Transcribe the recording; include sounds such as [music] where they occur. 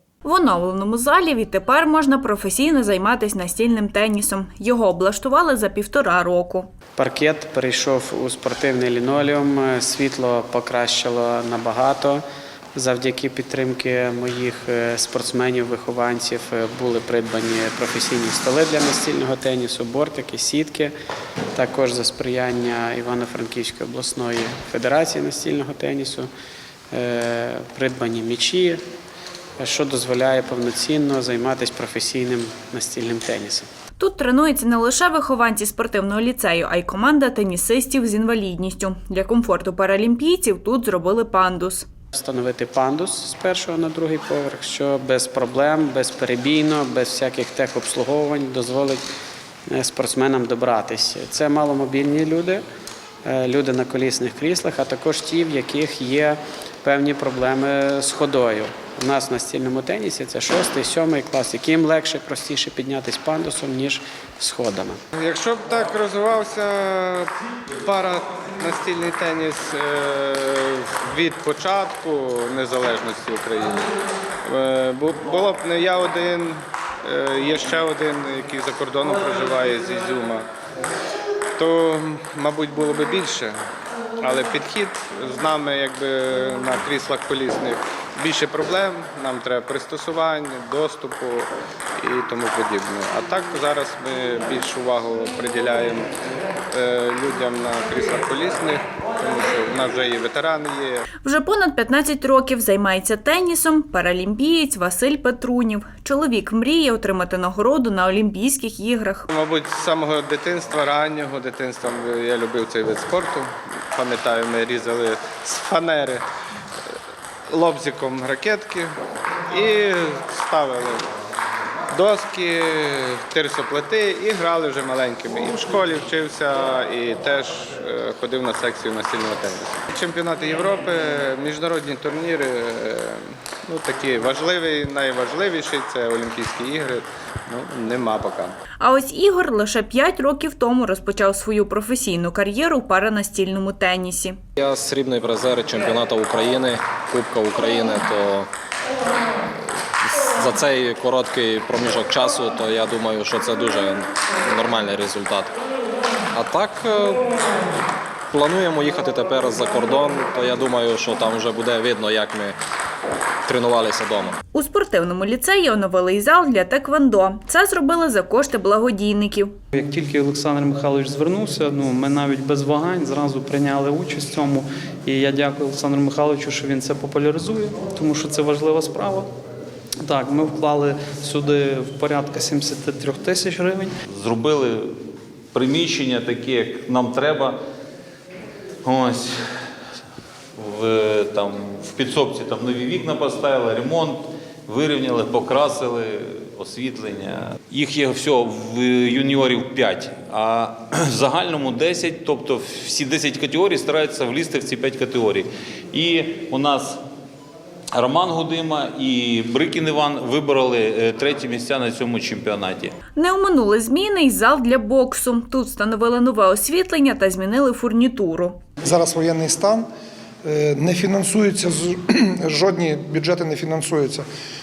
В оновленому залі відтепер можна професійно займатися настільним тенісом. Його облаштували за півтора року. Паркет перейшов у спортивний лінолеум, світло покращило набагато. Завдяки підтримки моїх е, спортсменів-вихованців е, були придбані професійні столи для настільного тенісу, бортики, сітки. Також за сприяння Івано-Франківської обласної федерації настільного тенісу е, придбані м'ячі, що дозволяє повноцінно займатися професійним настільним тенісом. Тут тренуються не лише вихованці спортивного ліцею, а й команда тенісистів з інвалідністю. Для комфорту паралімпійців тут зробили пандус. Встановити пандус з першого на другий поверх, що без проблем, безперебійно, без всяких техобслуговувань дозволить е, спортсменам добратися. Це маломобільні люди, е, люди на колісних кріслах, а також ті, в яких є певні проблеми з ходою. У нас в настільному тенісі це шостий, сьомий клас, яким легше, простіше піднятися пандусом, ніж сходами. Якщо б так розвивався пара настільний теніс е, від початку незалежності України, е, було б не я один, е, є ще один, який за кордоном проживає з Ізюма, то, мабуть, було б більше. Але підхід з нами, якби на кріслах колісних, більше проблем. Нам треба пристосувань, доступу і тому подібне. А так зараз ми більшу увагу приділяємо е, людям на кріслах колісних, тому що в нас вже і ветерани є. Вже понад 15 років займається тенісом паралімпієць Василь Петрунів. Чоловік мріє отримати нагороду на Олімпійських іграх. Мабуть, з самого дитинства, раннього дитинства я любив цей вид спорту. Пам'ятаю, ми різали з фанери е, лобзиком ракетки і ставили доски, тирсоплити і грали вже маленькими. І в школі вчився, і теж е, ходив на секцію настільного тенісу. Чемпіонати Європи, міжнародні турніри, е, ну такі важливі, найважливіші це Олімпійські ігри. Ну, нема поки. А ось Ігор лише 5 років тому розпочав свою професійну кар'єру в паранастільному тенісі. Я срібний призер чемпіонату України, Кубка України, то за цей короткий проміжок часу, то я думаю, що це дуже нормальний результат. А так е, плануємо їхати тепер за кордон, то я думаю, що там вже буде видно, як ми тренувалися вдома. У спортивному ліцеї оновили й зал для теквондо. Це зробили за кошти благодійників. Як тільки Олександр Михайлович звернувся, ну ми навіть без вагань зразу прийняли участь в цьому. І я дякую Олександру Михайловичу, що він це популяризує, тому що це важлива справа. Так, ми вклали сюди в порядка 73 тисяч гривень. зробили приміщення таке, як нам треба. Ось в, там, в підсобці там нові вікна поставили, ремонт, вирівняли, покрасили, освітлення. Їх є все в юніорів 5, а [clears throat] в загальному 10, тобто всі 10 категорій стараються влізти в ці 5 категорій. І у нас Роман Гудима і Брикін Іван вибороли е, треті місця на цьому чемпіонаті. Не оминули зміни й зал для боксу. Тут встановили нове освітлення та змінили фурнітуру. Зараз воєнний стан е, не фінансується [clears throat] жодні бюджети не фінансуються.